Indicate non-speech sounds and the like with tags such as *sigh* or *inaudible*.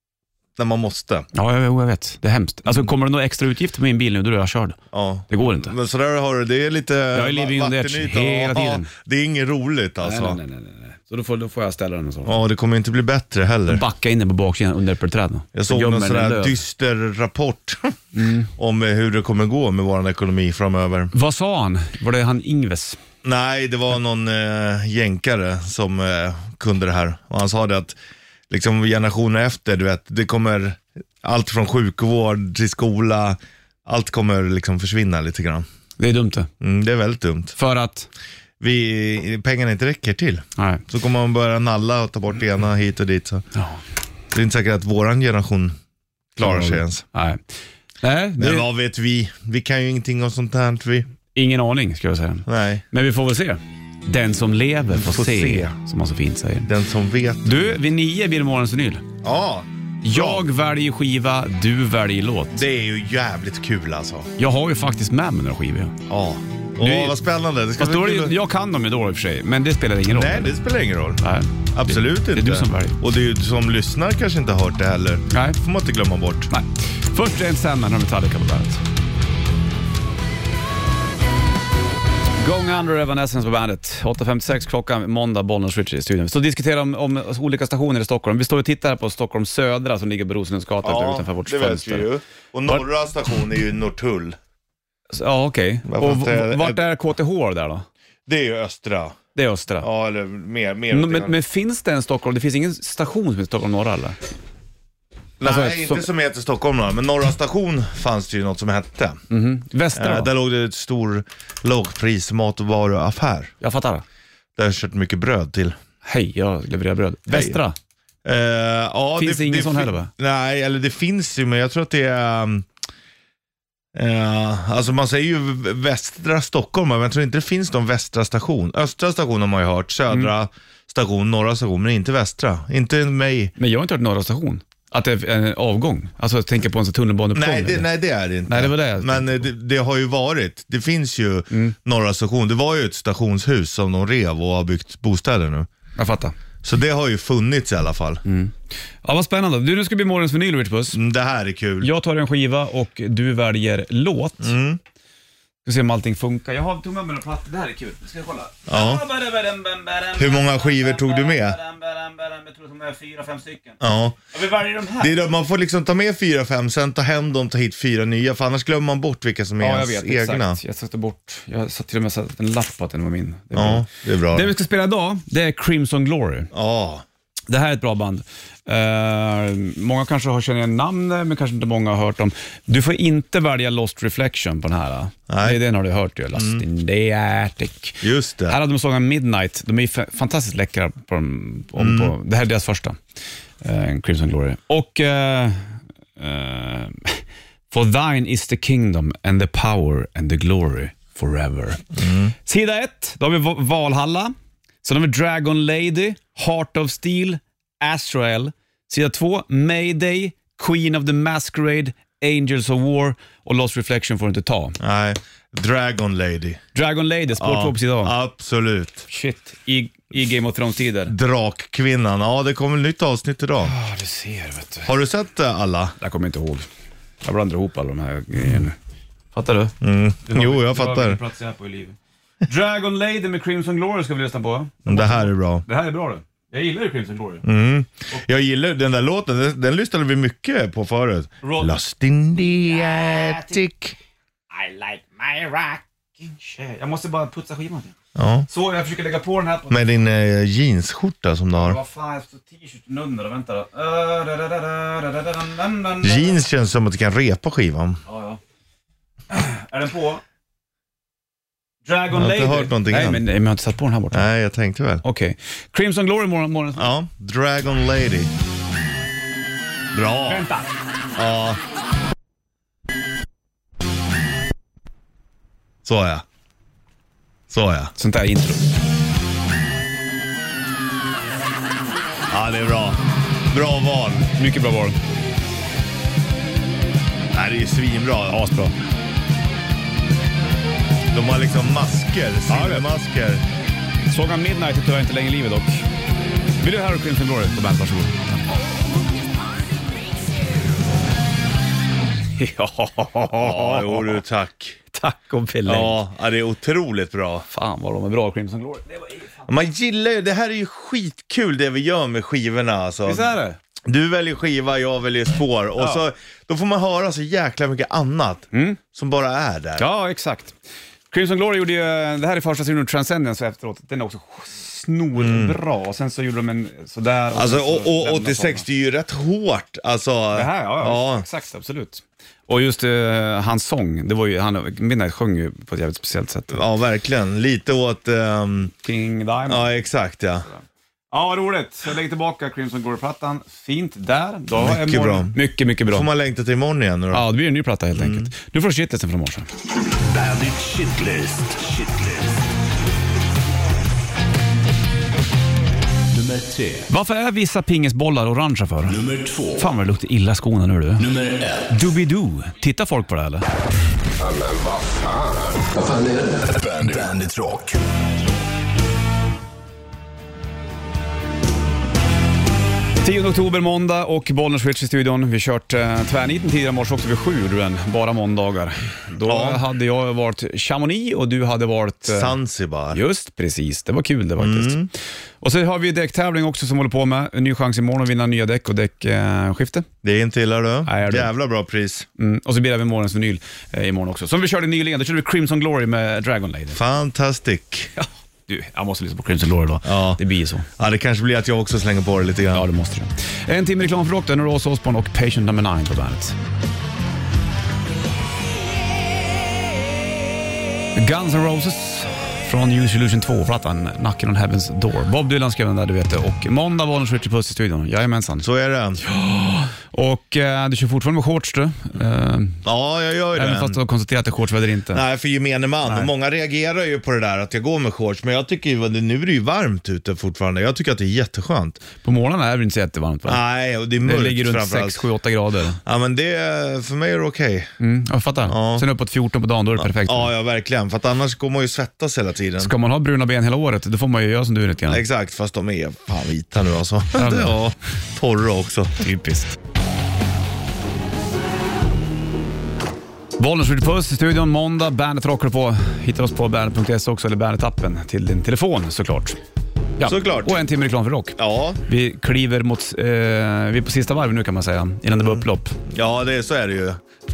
När man måste. Ja, jag, jag vet. Det är hemskt. Alltså, kommer det några extra utgifter på min bil nu, då är jag körd. Ja. Det går inte. Men sådär har du, det är lite jag är living on the edge hela tiden. det är inget roligt alltså. Nej, nej, nej, nej, nej. Så då får, då får jag ställa den och så. Ja, det kommer inte bli bättre heller. Backa in den på baksidan under äppelträd. Jag såg Gömmer Mm. någon den sån här lös. dyster rapport *laughs* om eh, hur det kommer gå med vår ekonomi framöver. Vad sa han? Var det han Ingves? Nej, det var någon eh, jänkare som eh, kunde det här. Och han sa det att liksom, generationer efter, du vet, det kommer allt från sjukvård till skola, allt kommer liksom försvinna lite grann. Det är dumt det. Mm, det är väldigt dumt. För att... Vi, pengarna inte räcker till. Nej. Så kommer man börja nalla och ta bort det ena hit och dit. Så. Det är inte säkert att våran generation klarar sig ens. Nej. Nej, Men det, vad vet vi? Vi kan ju ingenting om sånt här. Vi. ingen aning skulle jag säga. Nej, Men vi får väl se. Den som lever får, Får se, se. som man så fint säger. den som vet. Du, vid nio blir det morgonens vinyl. Ja, Jag väljer skiva, du väljer låt. det är ju jävligt kul alltså. Jag har ju faktiskt med mig några skivor. Ja. Nu- Åh, vad spännande. Det ska Fast bli då är det, kul ju- att- jag kan dem ju då i och för sig, men det spelar ingen roll. Nej, det spelar ingen roll. Nej. Absolut det, inte. Det är du som väljer. Och det är ju som lyssnar kanske inte har hört det heller. Nej. får man inte glömma bort. Nej. Först en Sandman har Metallica på bandet. Gång under Evanescence på bandet. 8.56 klockan måndag, Bollnäs Richard i studion. Vi står och diskuterar om, om olika stationer i Stockholm. Vi står och tittar här på Stockholm Södra som ligger på Rosenlundsgatan där utanför vårt fönster. Och norra station är ju Norrtull. Så- Ja, okej. Varför Och inte- v- vart är KTH där då? Det är ju östra. Det är Östra. Ja, eller mer. mer Men, åt det men, hållet. men finns det en Stockholm? Det finns ingen station som heter Stockholm Norra eller? Nej, alltså, inte som- som heter Stockholm då, men Norra station fanns det ju något som hette. Mhm. Västra? Eh, då? där låg det ett stor lågpris mat och varuaffär. Jag fattar. Där jag köpt mycket bröd till. Hej, jag levererar bröd. Västra? Eh, ja, Finns det ingen sån fi- heller, va? Nej, eller det finns ju, men jag tror att det är... um, eh, alltså man säger ju v- västra Stockholm, men jag tror inte det finns någon västra station. Östra station har man ju hört, södra Mm. station, norra station, men inte västra. Inte mig. Men jag har inte hört Norra station. Att det är en avgång. Alltså jag tänker på en sån tunnelbaneuppgång. Nej det, eller? nej, det är det inte. Nej, det var det jag Mm. men eh, det, det har ju varit. Det finns ju norra station. Det var ju ett stationshus som de rev och har byggt bostäder nu. Jag fattar. Så det har ju funnits i alla fall. Mm. Ja, vad spännande. Du, nu ska det bli morgonens vinyl, Rich Puss. Mm, Det här är kul. Jag tar en skiva och du väljer låt. Mm. Ska se om allting funkar. Jag har tog med mig några plattor. Det här är kul. Ska jag kolla? Ja. Hur många skivor tog du med? Jag tror att de är fyra, fem stycken. Ja. Ja, vi väljer de här. Det är det, man får liksom ta med fyra, fem, sen ta hem dem, ta hit fyra nya, för annars glömmer man bort vilka som är Ja, jag ens vet. egna. Exakt. Jag satte bort... Jag satt till och med satt en lapp på att den var min. Det är bra. Ja, det är bra. Det vi ska spela idag, det är Crimson Glory. Ja, Det här är ett bra band. Eh, många kanske har känner igen namnet, men kanske inte många har hört dem. Du får inte välja Lost Reflection på den här. Nej. Det, den har du hört ju. Lost in the attic. just Här det. hade de sången Midnight. De är ju fa- fantastiskt läckra. På, dem- om, på, det här är deras första, eh, Crimson Glory. Och eh, eh, *laughs* For thine is the kingdom and the power and the glory forever. Sida ett, då har vi Va- Valhalla. Sen har vi Dragon Lady, Heart of Steel, Azrael. Sida två, Mayday, Queen of the Masquerade, Angels of War och Lost Reflection får du inte ta. Nej, Dragon Lady. Dragon Lady, spår två på sida A. absolut. Shit, i, i Game of Thrones-tider. Drakkvinnan, ja det kommer ett nytt avsnitt idag. Ja, du ser vet du. Har du sett det, alla? Jag kommer inte ihåg. Jag blandar ihop alla de här grejerna. Fattar du? Jo, jag fattar. plats jag på i livet. Dragon Lady med Crimson Glory ska vi lyssna på. Det här är bra. Mm. Det här är bra du. Jag gillar ju Crimson Glory. Jag gillar den där låten, den, den lyssnade vi mycket på förut. Roll. Lost in the attic. I like my rocking chair. Jag måste bara putsa skivan. Ja. Så, jag försöker lägga på den här på... Med din eh, jeansskjorta som du har. Vad fan, jag står t-shirten under och vänta då. Ö, da, da, da, da, da, da, da, da, da, da. Jeans känns som att du kan repa skivan. Ja, ja. Är den på? Dragon Jag har Lady? inte hört någonting Nej, än. men, nej, men jag har inte satt på den här borta. Nej, jag tänkte väl. Okej. Crimson Glory morgon, morgon. Ja, Dragon Lady. Bra. Vänta. Ja. Så ja. Så ja. Sånt där intro. Ja, det är bra. Bra val. Mycket bra val. Det här är ju svinbra. Asbra. De har liksom masker, silvermasker. Såg han Midnight är tyvärr inte längre i livet dock. Vill du höra Crimson Glory på bandet? Varsågod. *laughs* Ja, Ja, jo du tack. tack och belägg. Ja, ja, det är otroligt bra. Fan vad de är bra, Crimson Glory. Man gillar ju, det här är ju skitkul det vi gör med skivorna alltså. Visst är det? Du väljer skiva, jag väljer spår. Och så, då får man höra så jäkla mycket annat Mm. som bara är där. Ja, exakt. Crimson Glory gjorde ju, det här är första singeln Transcendence och efteråt, den är också snorbra. Och Sen så gjorde de en sådär. Mm. Alltså, sen så och, och lämnade 86 det sådana. är ju rätt hårt. Alltså, det här, ja, ja, exakt, absolut. Och just eh, hans sång, det var ju, han Midnight sjöng ju på ett jävligt speciellt sätt. ja, verkligen. Lite åt... ehm, King Diamond. ja, exakt ja. Ja, vad roligt. Så jag lägger tillbaka Crimson Glory-plattan. Fint där. Då har jag Mycket imorgon- bra. Mycket, mycket bra. Får man Mm. längta till imorgon igen nu då? Ja, det blir en ny platta helt enkelt. Du får shitlisten från morse. Bandit Shitlist. Shitlist. Nummer tre. Varför är vissa pingisbollar orangea för? Nummer två. Fan vad det luktar illa i skorna nu du. Nummer ett. Doobidoo. Tittar folk på det här, eller? Bandit, Bandit Rock. Mm. 10 oktober måndag och Bollnäs Switch i studion. Vi har kört eh, tvärniten tidigare i morse också vid sju, gjorde den. Bara måndagar. Då Ja. hade jag varit Chamonix och du hade varit... eh, Zanzibar. Just precis, det var kul det faktiskt. Och så har vi däcktävling också som håller på med. En ny chans imorgon att vinna nya däck och däckskifte. Det är inte illa du. Nej, är det. Jävla bra pris. mm. Och så blir det även morgonens vinyl eh, imorgon också. Som vi körde nyligen, då körde vi Crimson Glory med Dragon Lady. Fantastic. Ja, du, jag måste lyssna på Crimson Glory då. Ja. Det blir ju så. Ja, det kanske blir att jag också slänger på det lite grann. Ja, det måste du. En timme reklam för rock, där har du Ozzy Osbourne och Patient Number 9 på bandet. Guns N' Roses från New Solution 2-plattan Knocking on Heaven's Door. Bob Dylan skrev den där, du vet det. Och måndag var den Richard Puss i studion. Jajamensan. Så är det. Och eh, du kör fortfarande med shorts du. Eh, Ja, jag gör ju även fast det. du har konstaterat att shortsväder inte. Nej, för gemene man. Många reagerar ju på det där att jag går med shorts, men jag tycker ju att det- nu är det ju varmt ute fortfarande. Jag tycker att det är jätteskönt. På morgnarna är det inte så jättevarmt va? Nej, och det är det mörkt ligger runt framförallt. 6, 7, 8 grader. Ja, men det, för mig är det okej. Mm, jag fattar. Sen uppåt 14 på dagen, då är det perfekt. Ja, ja, verkligen. För att annars går man ju svettas hela tiden. Ska man ha bruna ben hela året, då får man ju göra som du lite grann. Exakt, fast de är fan vita nu alltså. Ja, men- Ja, torra också. Typiskt. Bollnäs skjuter puss i studion måndag. Bandet rockar på. Hittar oss på bandet.se också, eller bandet-appen till din telefon såklart. Ja. Såklart. Och en timme reklam för rock. Ja, Vi kliver mot, eh, vi är på sista varvet nu kan man säga, innan Mm. det var upplopp. ja det, så är det ju. Det,